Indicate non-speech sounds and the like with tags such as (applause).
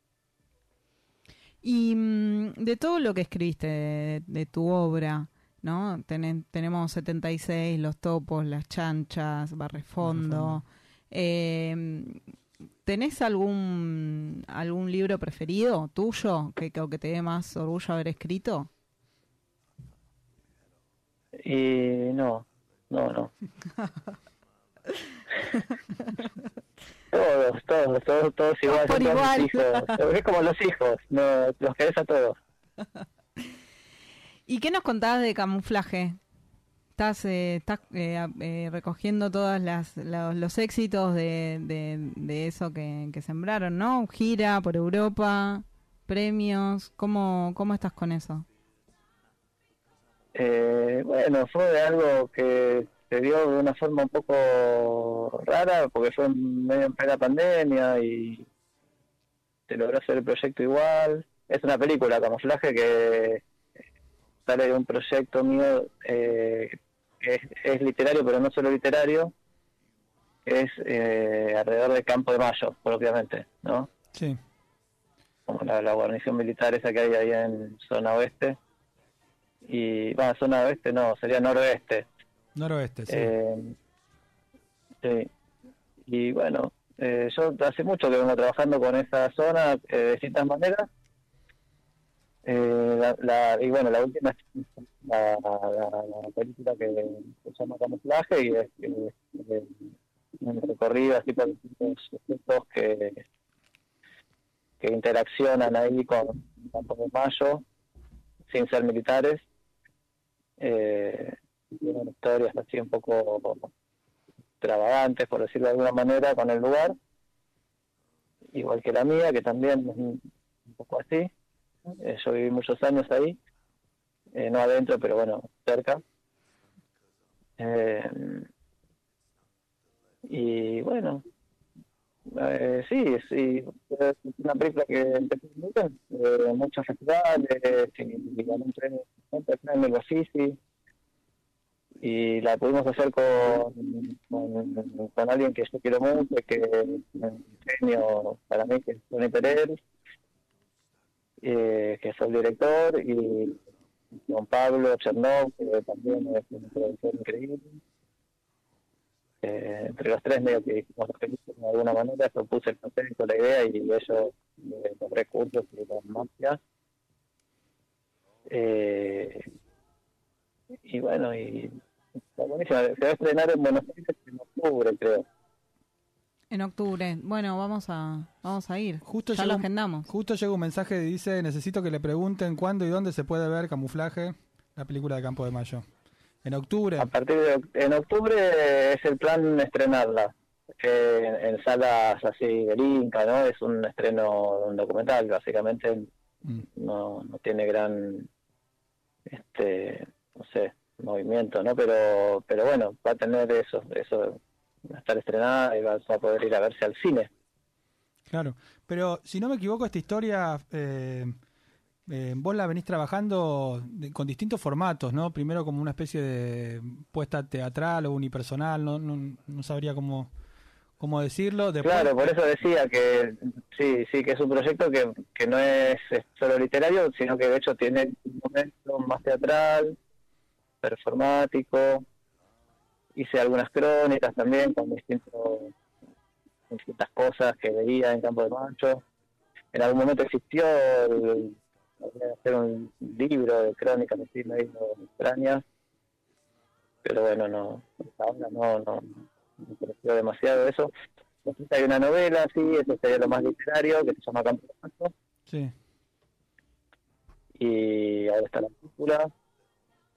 Y mm, de todo lo que escribiste, de, tu obra, ¿no? tenemos 76, Los Topos, Las Chanchas, Barrefondo. Eh, ¿Tenés algún algún libro preferido tuyo que, que te dé más orgullo haber escrito? Y no, no, no. (laughs) todos, todos, todos, todos igual, por igual. Es como los hijos, no, los querés a todos. (laughs) ¿Y qué nos contabas de camuflaje? Estás, eh, estás eh, eh, recogiendo todos los éxitos de, de, de eso que, que sembraron, ¿no? Gira por Europa, premios. ¿Cómo, cómo estás con eso? Eh, bueno, fue algo que se dio de una forma un poco rara, porque fue medio en plena pandemia y se logró hacer el proyecto igual. Es una película, camuflaje, que sale de un proyecto mío eh, que es, es literario, pero no solo literario, es eh, alrededor del Campo de Mayo, propiamente, ¿no? Sí. como la, la guarnición militar esa que hay ahí en zona oeste. Y, bueno, zona oeste no, sería noroeste. Noroeste, sí. Eh, sí. Y bueno, eh, yo hace mucho que vengo trabajando con esa zona eh, de distintas maneras. Eh, y bueno, la última es la, la- la película que se llama Camuflaje y es, eh, eh, un recorrido así por distintos que, que interaccionan ahí con Campo de Mayo sin ser militares. Eh, tienen historias así un poco extravagantes, por decirlo de alguna manera, con el lugar, igual que la mía, que también es un poco así. Eh, yo viví muchos años ahí, eh, no adentro, pero bueno, cerca. Eh, y bueno, eh, sí, sí, es una película que empezó muy bien, eh, muchos festivales, y ganó un premio, un premio en el Bafisi, y la pudimos hacer con, con, con alguien que yo quiero mucho, que es un genio para mí, que es Tony Pérez, eh, que es el director, y con Pablo Chernov, que también es un productor increíble. Eh, entre los tres medio que hicimos de alguna manera, propuse el concepto, la idea y ellos eh, los recursos y las magias. Eh, y bueno, y está buenísima. Se va a estrenar en Buenos Aires en octubre, creo. En octubre. Bueno, vamos a, vamos a ir. Justo ya llegó lo agendamos. Justo llega un mensaje que dice, necesito que le pregunten cuándo y dónde se puede ver Camuflaje, la película de Campo de Mayo. En octubre. A partir de en octubre es el plan estrenarla eh, en, en salas así del Inca, ¿no? Es un estreno de un documental, básicamente Mm. no, no tiene gran, este, no sé, movimiento, ¿no? Pero, pero bueno, va a tener eso, eso va a estar estrenada y vas a poder ir a verse al cine. Claro, pero si no me equivoco, esta historia eh, eh, vos la venís trabajando de- con distintos formatos, ¿no? Primero como una especie de puesta teatral o unipersonal, no, no, no sabría cómo, cómo decirlo. Después, Claro, por eso decía que sí, sí, que es un proyecto que, que no es solo literario, sino que de hecho tiene un momento más teatral, performático. Hice algunas crónicas también con distintos, distintas cosas que veía en Campo de Macho. En algún momento existió el, hacer un libro de crónicas así medio extrañas, pero bueno, no, hasta ahora no, no, me pareció demasiado eso. Después hay una novela, sí, eso sería lo más literario, que se llama Campo de Macho, Sí, y ahora está la película.